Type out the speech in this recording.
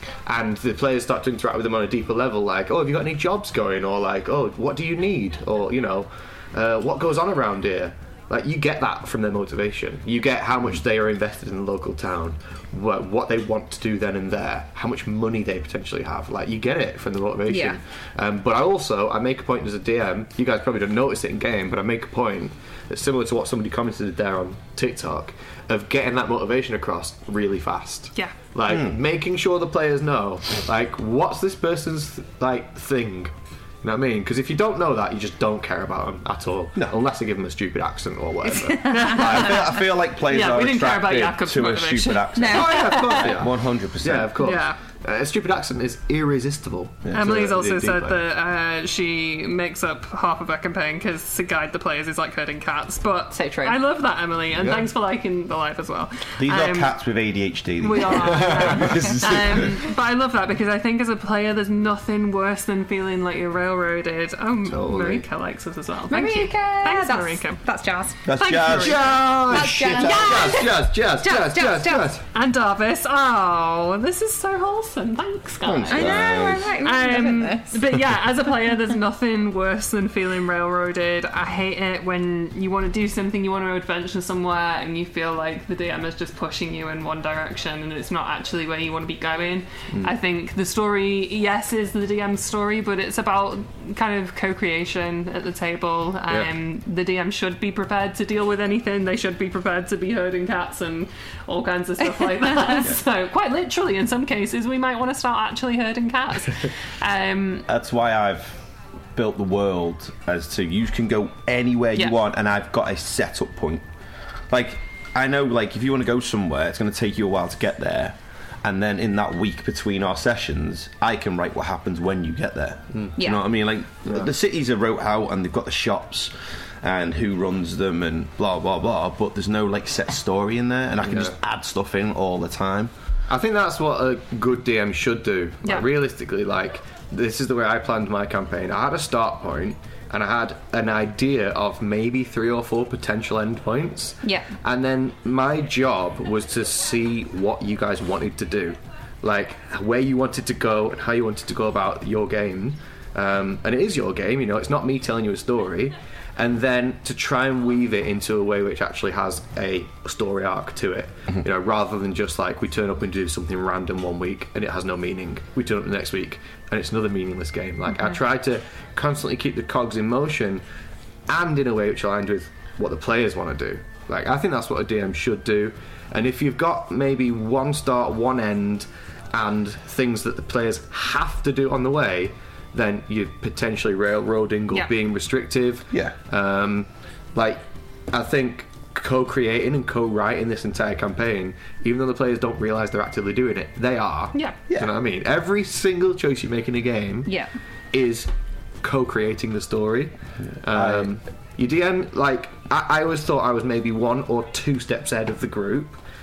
and the players start to interact with them on a deeper level, like, oh, have you got any jobs going? Or like, oh, what do you need? Or you know, uh, what goes on around here? Like, you get that from their motivation. You get how much they are invested in the local town, what, what they want to do then and there, how much money they potentially have. Like, you get it from the motivation. Um, but I also I make a point as a DM. You guys probably don't notice it in game, but I make a point that's similar to what somebody commented there on TikTok of getting that motivation across really fast Yeah. like making sure the players know like what's this person's like thing you know what I mean? Because if you don't know that, you just don't care about them at all. No. Unless they give them a stupid accent or whatever. oh, I, feel, I feel like players Yeah, are we didn't care about attracted Jakob's to a motivation. stupid accent. Oh, yeah, of course they are. One hundred percent. Yeah, of course. Yeah. Uh, a stupid accent is irresistible. Emily's to a also D&D said player. that uh, she makes up half of her campaign because to guide the players is like herding cats. But So true. I love that, Emily, and Yeah. thanks for liking the life as well. These are Um, cats with ADHD. We are. yeah. This is- um, but I love that because I think as a player, there's nothing worse than feeling like you're railroaded. Oh, Totally. Marika likes us as well. Thank you. Marika! Thanks, that's, Marika. That's jazz. That's Thank jazz. you. Jazz, That's shit, jazz. jazz, jazz, jazz, jazz, jazz, jazz, jazz. And Darvis. Oh, this is so wholesome. Thanks, guys. I know, I like Um, loving this. but yeah, as a player, there's nothing worse than feeling railroaded. I hate it when you want to do something, you want to adventure somewhere, and you feel like the DM is just pushing you in one direction and it's not actually where you want to be going. I think the story, yes, is the DM's story, but it's about kind of co creation at the table. Yeah. Um, The DM should be prepared to deal with anything, they should be prepared to be herding cats and all kinds of stuff like that. So, quite literally, in some cases, we might want to start actually herding cats. Um, That's why I've built the world as to you can go anywhere Yeah. you want, and I've got a setup point. Like I know, like if you want to go somewhere, it's going to take you a while to get there, and then in that week between our sessions, I can write what happens when you get there. You Yeah. know what I mean? Like the cities are wrote out, and they've got the shops. And who runs them and blah blah blah, but there's no like set story in there, and I can Yeah. just add stuff in all the time. I think that's what a good DM should do. Like, Yeah. Realistically, like this is the way I planned my campaign. I had a start point and I had an idea of maybe three or four potential endpoints. Yeah. And then my job was to see what you guys wanted to do, like where you wanted to go and how you wanted to go about your game. Um, and it is your game, you know. It's not me telling you a story. And then to try and weave it into a way which actually has a story arc to it, you know, rather than just like we turn up and do something random one week and it has no meaning. We turn up the next week and it's another meaningless game. Like I try to constantly keep the cogs in motion and in a way which aligned with what the players want to do. Like I think that's what a DM should do. And if you've got maybe one start, one end, and things that the players have to do on the way, then you're potentially railroading or Yeah. being restrictive. Yeah. Um, like I think co-creating and co-writing this entire campaign, even though the players don't realize they're actively doing it, they are. Yeah. Do you know what I mean? Every single choice you make in a game Yeah. is co-creating the story. Um, your DM, like, I, I always thought I was maybe one or two steps ahead of the group,